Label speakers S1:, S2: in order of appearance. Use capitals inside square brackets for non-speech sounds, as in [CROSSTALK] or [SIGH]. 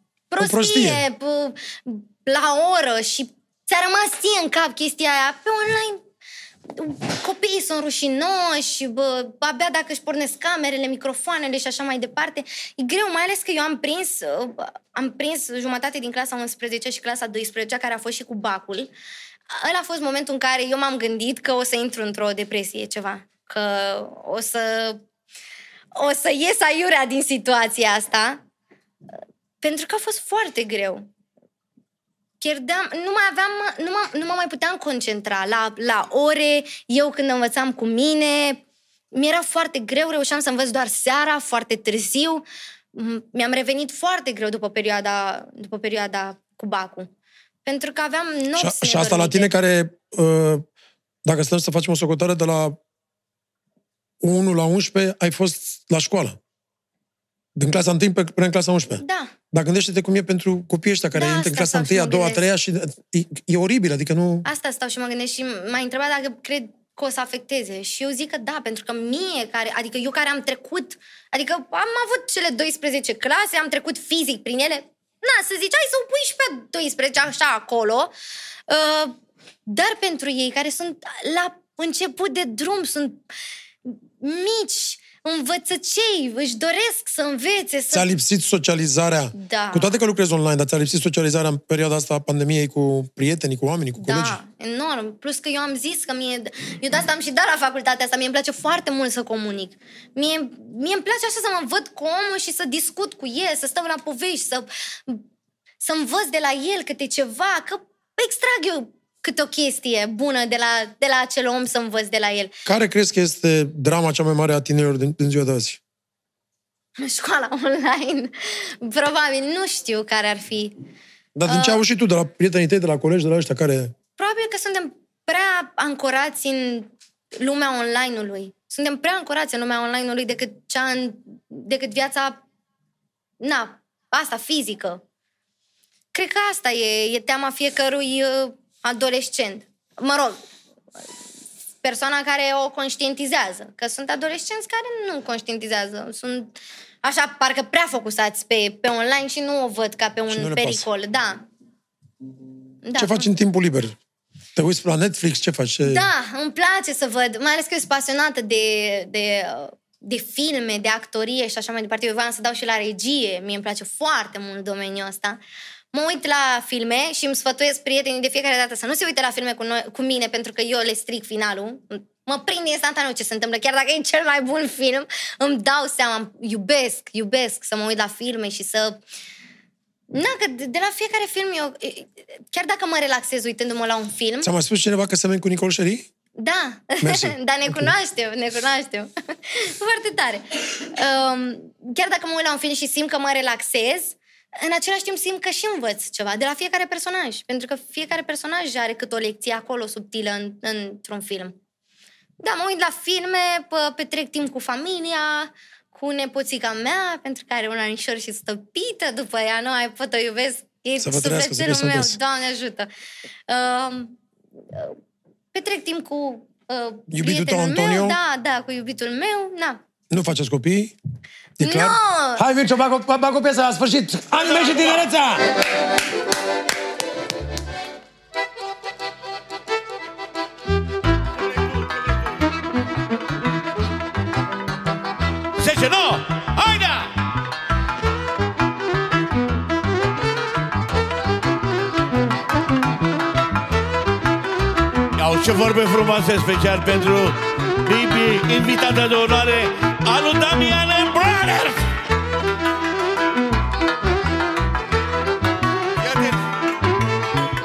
S1: prostie,
S2: prostie.
S1: p- la oră și ți-a rămas ție în cap chestia aia. Pe online copiii sunt rușinoși, bă, abia dacă își pornesc camerele, microfoanele și așa mai departe. E greu, mai ales că eu am prins, uh, am prins jumătate din clasa 11 și clasa 12, care a fost și cu bacul. Ăla a fost momentul în care eu m-am gândit că o să intru într-o depresie, ceva. Că o să, o să ies aiurea din situația asta. Pentru că a fost foarte greu pierdeam, nu mai aveam, nu, mă, nu mă mai puteam concentra la, la ore, eu când învățam cu mine, mi-era foarte greu, reușeam să învăț doar seara, foarte târziu. Mi-am revenit foarte greu după perioada, după perioada cu Bacu. Pentru că aveam nopți
S2: Și, și asta la tine care, uh, dacă stăm să facem o socotare de la 1 la 11, ai fost la școală. Din clasa 1 până în clasa 11.
S1: Da.
S2: Dar gândește-te cum e pentru copiii ăștia care
S1: Da,
S2: intră în
S1: asta
S2: clasa
S1: stau
S2: 1, a
S1: și mă
S2: 2, a 3 și e, e oribil, adică nu...
S1: Asta stau și mă gândesc și m-a întrebat dacă cred că o să afecteze. Și eu zic că da, pentru că mie, care, adică eu care am trecut, adică am avut cele 12 clase, am trecut fizic prin ele, na, să zici, hai să o pui și pe 12 așa acolo, uh, dar pentru ei care sunt la început de drum, sunt mici, învățăcei, își doresc să învețe, să...
S2: Ți-a lipsit socializarea.
S1: Da.
S2: Cu toate că lucrezi online, dar ți-a lipsit socializarea în perioada asta a pandemiei cu prietenii, cu oamenii, cu colegii.
S1: Da, enorm. Plus că eu am zis că mie... Eu de asta am și dat la facultatea asta. Mie îmi place foarte mult să comunic. Mie, mie îmi place așa să mă văd cu omul și să discut cu el, să stăm la povești, să, să învăț de la el câte ceva, că extrag eu câte o chestie bună de la, de la acel om să învăț de la el.
S2: Care crezi că este drama cea mai mare a tinerilor din, din ziua de azi?
S1: Școala online, [LAUGHS] probabil, nu știu care ar fi.
S2: Dar din ce auzi și tu, de la prietenii tăi, de la colegi, de la ăștia care...
S1: Probabil că suntem prea ancorați în lumea online-ului. Suntem prea ancorați în lumea online-ului decât, cea în, decât viața, na, asta, fizică. Cred că asta e, e teama fiecărui uh, adolescent. Mă rog, persoana care o conștientizează. Că sunt adolescenți care nu conștientizează. Sunt așa, parcă prea focusați pe, pe online și nu o văd ca pe
S2: Și nu
S1: un
S2: le pasă.
S1: pericol. Da. da.
S2: Ce faci în timpul liber? Te uiți la Netflix? Ce faci? Ce...
S1: Da, îmi place să văd, mai ales că eu sunt pasionată de, de, de filme, de actorie și așa mai departe. Eu voiam să dau și la regie, mie îmi place foarte mult domeniul ăsta. Mă uit la filme și îmi sfătuiesc prietenii de fiecare dată să nu se uite la filme cu, noi, cu mine pentru că eu le stric finalul. Mă prind instantaneu ce se întâmplă. Chiar dacă e cel mai bun film, îmi dau seama, îmi iubesc, iubesc să mă uit la filme și să... Na, că de, de la fiecare film eu, chiar dacă mă relaxez uitându-mă la un film,
S2: Ți-a mai spus cineva că semeni cu Nicol Șeri?
S1: da,
S2: Mersi. [LAUGHS]
S1: dar ne cunoaștem, ne cunoaștem. [LAUGHS] Foarte tare. Um, chiar dacă mă uit la un film și simt că mă relaxez, în același timp simt că și învăț ceva de la fiecare personaj. Pentru că fiecare personaj are cât o lecție acolo subtilă în, într-un film. Da, mă uit la filme, pă- petrec timp cu familia, cu nepoțica mea, pentru că are un anișor și stăpită după ea, nu ai pot o iubesc. E
S2: Să vă trăiască, să
S1: sufletelul
S2: fie
S1: meu,
S2: sănătos.
S1: Doamne ajută. Um, petrec timp cu uh,
S2: Iubitul tău,
S1: prietenul
S2: Antonio?
S1: Meu, da, da, cu iubitul meu, na.
S2: Nu faceți copii? E clar?
S1: Nu!
S2: Hai, Mircea, bag o, bag o piesă la sfârșit! Anii mei și tinerețea!
S3: Zece, nouă, haide! Iau ce vorbe frumoase special pentru Bibi, invitată de onoare a lui Damian and Brothers! Ia-te-